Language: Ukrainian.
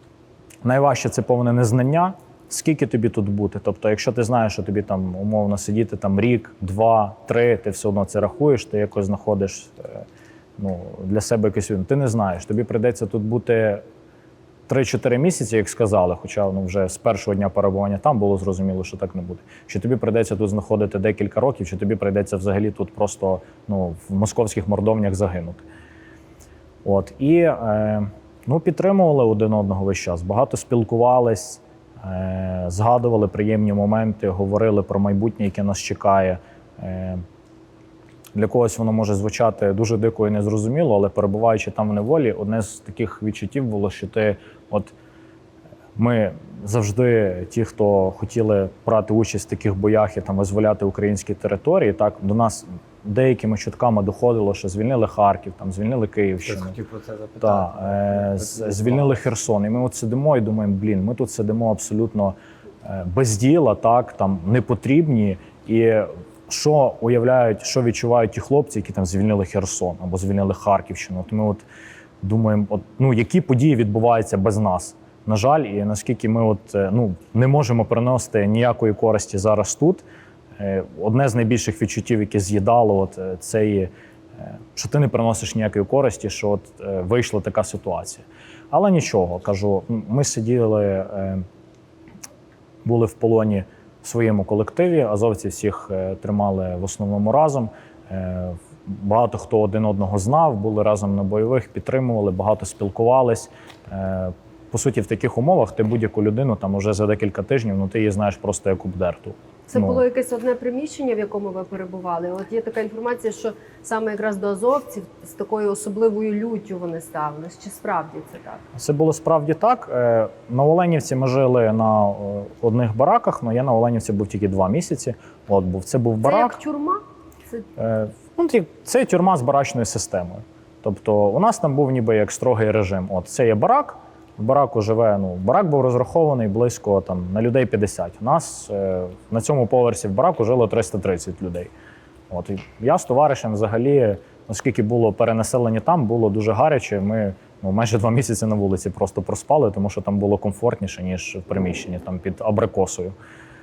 найважче це повне незнання, скільки тобі тут бути. Тобто, якщо ти знаєш, що тобі там умовно сидіти там рік, два, три, ти все одно це рахуєш, ти якось знаходиш е, ну, для себе якийсь він. Ти не знаєш, тобі прийдеться тут бути 3-4 місяці, як сказали, хоча ну, вже з першого дня перебування там було зрозуміло, що так не буде. Чи тобі прийдеться тут знаходити декілька років, чи тобі прийдеться взагалі тут просто ну, в московських мордовнях загинути. От і е, ну, підтримували один одного весь час. Багато спілкувались, е, згадували приємні моменти, говорили про майбутнє, яке нас чекає. Е, для когось воно може звучати дуже дико і незрозуміло, але перебуваючи там в неволі, одне з таких відчуттів було, що ти, от ми завжди, ті, хто хотіли брати участь в таких боях і там визволяти українські території, так до нас деякими чутками доходило, що звільнили Харків, там звільнили Київщину. хотів про це запитати. Так, е, звільнили Херсон. І ми от сидимо і думаємо, блін, ми тут сидимо абсолютно е, без діла, так, там не потрібні. І що уявляють, що відчувають ті хлопці, які там звільнили Херсон або звільнили Харківщину. От ми от думаємо, от, ну, які події відбуваються без нас. На жаль, і наскільки ми от, е, ну, не можемо приносити ніякої користі зараз тут. Е, Одне з найбільших відчуттів, яке з'їдало, от, е, це є, е, що ти не приносиш ніякої користі, що от вийшла така ситуація. Але нічого, кажу, ми сиділи, були в полоні в своєму колективі. Азовці всіх тримали в основному разом. Багато хто один одного знав, були разом на бойових, підтримували, багато спілкувались. По суті, в таких умовах ти будь-яку людину там уже за декілька тижнів, ну ти її знаєш просто як обдерту. Це Ну. було якесь одне приміщення, в якому ви перебували. От є така інформація, що саме якраз до азовців з такою особливою люттю вони ставились. Чи справді це так? Це було справді так. Е, На Оленівці ми жили на е, одних бараках, але я на Оленівці був тільки два місяці. От був це був Це як тюрма? Це Е, Ну, це тюрма з барачною системою. Тобто, у нас там був ніби як строгий режим. От це є барак. В бараку живе. Ну, барак був розрахований близько там на людей 50. У нас е, на цьому поверсі в бараку жило 330 людей. От і я з товаришем взагалі, оскільки було перенаселення там, було дуже гаряче. Ми ну, майже два місяці на вулиці просто проспали, тому що там було комфортніше, ніж в приміщенні там під абрикосою.